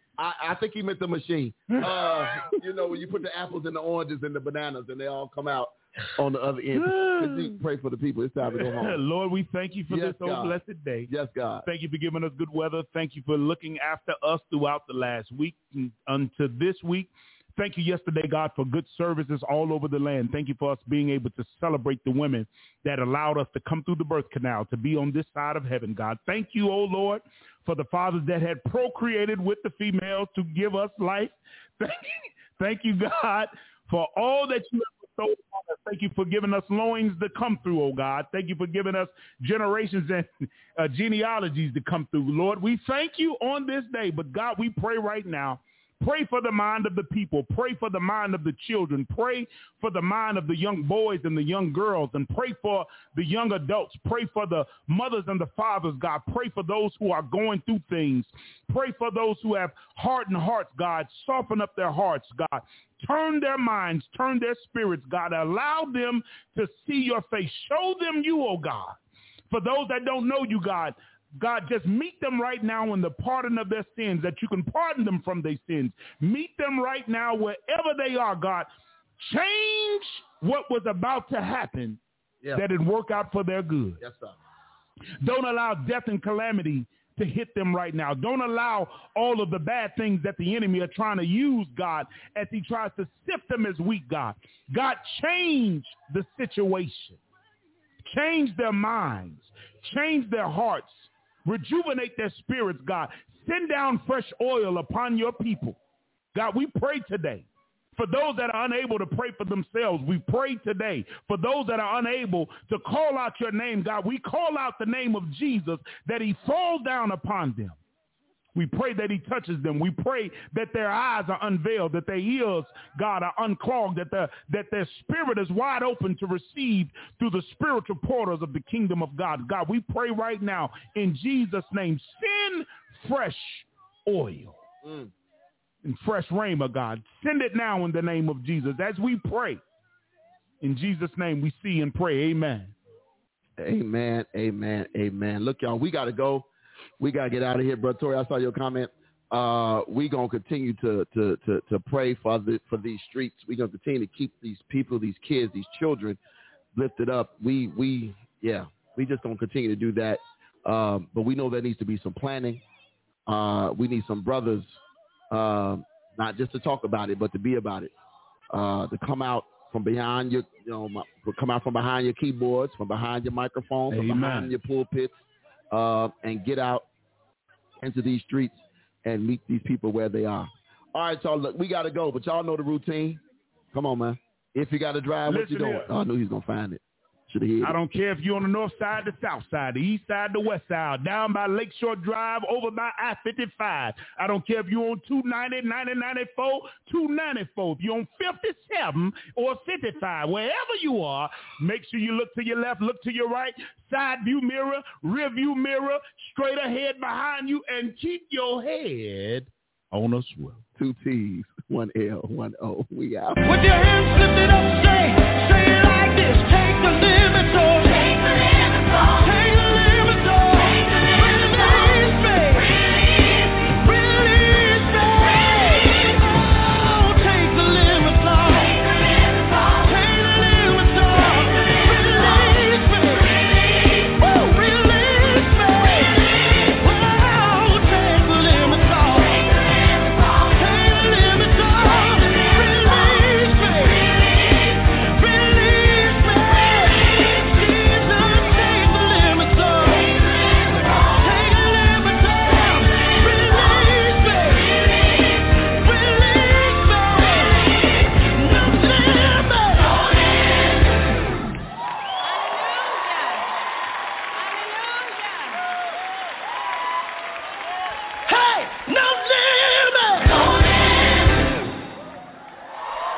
I, I think he meant the machine. Uh, you know, when you put the apples and the oranges and the bananas and they all come out on the other end. Continue to Pray for the people. It's time to go home. Lord, we thank you for Yes, this oh God. blessed day. Yes, God. Thank you for giving us good weather. Thank you for looking after us throughout the last week and unto this week. Thank you yesterday, God, for good services all over the land. Thank you for us being able to celebrate the women that allowed us to come through the birth canal to be on this side of heaven, God. Thank you, O Lord, for the fathers that had procreated with the females to give us life. Thank you, thank you God, for all that you have bestowed upon us. Thank you for giving us loins to come through, oh God. Thank you for giving us generations and uh, genealogies to come through, Lord. We thank you on this day, but God, we pray right now. Pray for the mind of the people. Pray for the mind of the children. Pray for the mind of the young boys and the young girls. And pray for the young adults. Pray for the mothers and the fathers, God. Pray for those who are going through things. Pray for those who have hardened hearts, God. Soften up their hearts, God. Turn their minds. Turn their spirits, God. Allow them to see your face. Show them you, oh God. For those that don't know you, God, God, just meet them right now in the pardon of their sins, that you can pardon them from their sins. Meet them right now wherever they are, God. Change what was about to happen Yeah. that it work out for their good. Yes, God. Don't allow death and calamity to hit them right now. Don't allow all of the bad things that the enemy are trying to use, God, as he tries to sift them as weak, God. God, change the situation. Change their minds. Change their hearts. Rejuvenate their spirits, God. Send down fresh oil upon your people. God, we pray today. For those that are unable to pray for themselves, we pray today. For those that are unable to call out your name, God, we call out the name of Jesus that he fall down upon them. We pray that he touches them. We pray that their eyes are unveiled, that their ears, God, are unclogged, that their, that their spirit is wide open to receive through the spiritual portals of the kingdom of God. God, we pray right now in Jesus' name, send fresh oil and fresh rhema, God. Send it now in the name of Jesus. As we pray, in Jesus' name we see and pray. Amen. Amen. Amen. Amen. Look, y'all, we gotta go. We gotta get out of here, bro. Tori, I saw your comment. Uh, we gonna continue to to to, to pray for the, for these streets. We gonna continue to keep these people, these kids, these children lifted up. We we yeah, we just gonna continue to do that. Um, but we know there needs to be some planning. Uh, we need some brothers, um, not just to talk about it, but to be about it. Uh, to come out from behind your, you know, my, come out from behind your keyboards, from behind your microphones, from Amen. behind your pulpits, uh, and get out into these streets and meet these people where they are. All right, y'all. Look, we gotta go, but y'all know the routine. Come on, man. If you gotta drive, what Listen you doing? here. Oh, I knew he was gonna find it. Should have hit. I it. don't care if you're on the north side, the south side, the east side, the west side, down by Lakeshore Drive, over by I-55. I don't care if you're on 290, 9094, 294. If you're on 57 or 55, wherever you are, make sure you look to your left, look to your right, side view mirror, rear view mirror, straight ahead behind you, and keep your head on a swivel. Two T's, one L, one O. We out. With your hands lifted up, say, say it like this. Take the limits off. Take the limits off. Take the limits off. Take the limits off. Release me. Release me. Release me. Oh, take the limits off. Take the limits off. Take the limits off. Release me. Release me. Oh, release me. Release me. Oh, take the limits off. Take the limits off. Take the limits off. Release me. Release me. Jesus, take the limits off. Take the limits off. Release me. Release me. Nothing but. Hey, no limit.